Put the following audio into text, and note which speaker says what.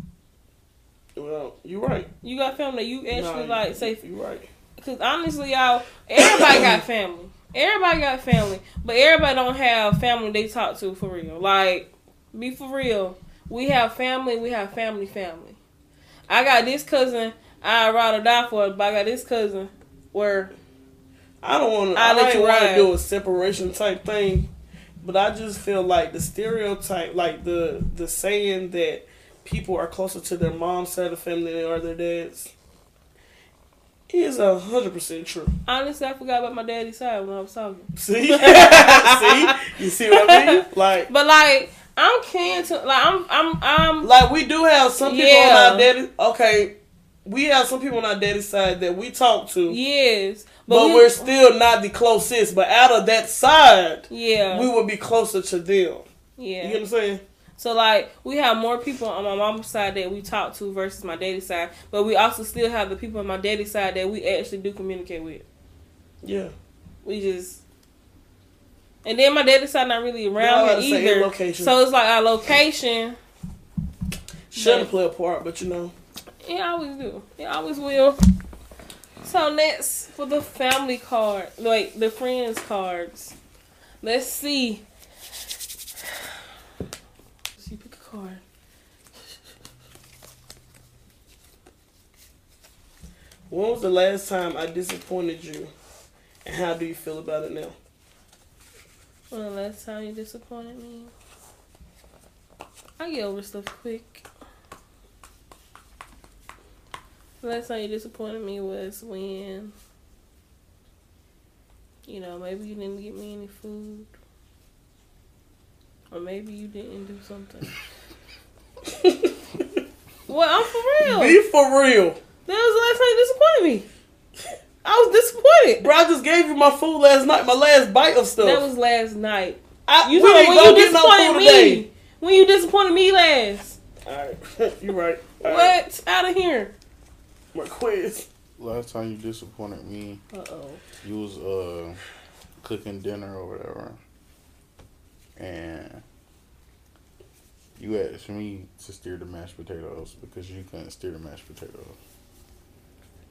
Speaker 1: well, you're right.
Speaker 2: You got family. that You actually
Speaker 1: Nah,
Speaker 2: like say
Speaker 1: you're right.
Speaker 2: Cause honestly, y'all, everybody got family. Everybody got family, but everybody don't have family they talk to for real. Like, be for real. We have family. We have family. Family. I got this cousin. I would rather die for it, but I got this cousin. Where
Speaker 1: I don't want to.
Speaker 2: I'll
Speaker 1: I
Speaker 2: let
Speaker 1: don't
Speaker 2: you
Speaker 1: want
Speaker 2: ride.
Speaker 1: to do a separation type thing, but I just feel like the stereotype, like the the saying that people are closer to their mom's side of the family than they are their dad's, is a hundred percent true.
Speaker 2: honestly, I forgot about my daddy's side when I was talking.
Speaker 1: See, see, you see what I mean? Like,
Speaker 2: But like, I'm kin to like I'm I'm I'm
Speaker 1: Like we do have some people
Speaker 2: Yeah.
Speaker 1: on our daddy. Okay, we have some people on our daddy's side that we talk to,
Speaker 2: yes,
Speaker 1: but,
Speaker 2: we-
Speaker 1: we're still not the closest. But out of that side,
Speaker 2: yeah
Speaker 1: we would be closer to them.
Speaker 2: yeah.
Speaker 1: You know what I'm saying?
Speaker 2: So like we have more people on my mom's side that we talk to versus my daddy's side, but we also still have the people on my daddy's side that we actually do communicate with.
Speaker 1: Yeah.
Speaker 2: We just and then my daddy's side not really
Speaker 1: I
Speaker 2: around here
Speaker 1: was about to say,
Speaker 2: either.
Speaker 1: your location.
Speaker 2: So it's like our location.
Speaker 1: Shouldn't
Speaker 2: Yeah.
Speaker 1: play a part, but you know,
Speaker 2: It always do. It always will. So next for the family card, like the friends cards. Let's see. She pick a card.
Speaker 1: when was the last time I disappointed you, and how do you feel about it now?
Speaker 2: When the last time you disappointed me? I get over stuff quick. The last time you disappointed me was when, you know, maybe you didn't get me any food. Or maybe you didn't do something. well, I'm for real.
Speaker 1: Be for real,
Speaker 2: That was the last time you disappointed me. I was disappointed.
Speaker 1: bro. I just gave you my food last night, my last bite of stuff.
Speaker 2: That was last night.
Speaker 1: I,
Speaker 2: You
Speaker 1: we
Speaker 2: know
Speaker 1: ain't
Speaker 2: when
Speaker 1: gonna
Speaker 2: you
Speaker 1: get no
Speaker 2: disappointed
Speaker 1: food
Speaker 2: me.
Speaker 1: today.
Speaker 2: When you disappointed me last.
Speaker 1: All right, you're right. All right.
Speaker 2: What? Out of here.
Speaker 1: My quiz.
Speaker 3: Last time you disappointed me,
Speaker 2: Uh oh.
Speaker 3: you was uh cooking dinner or whatever, and you asked me to steer the mashed potatoes because you couldn't steer the mashed potatoes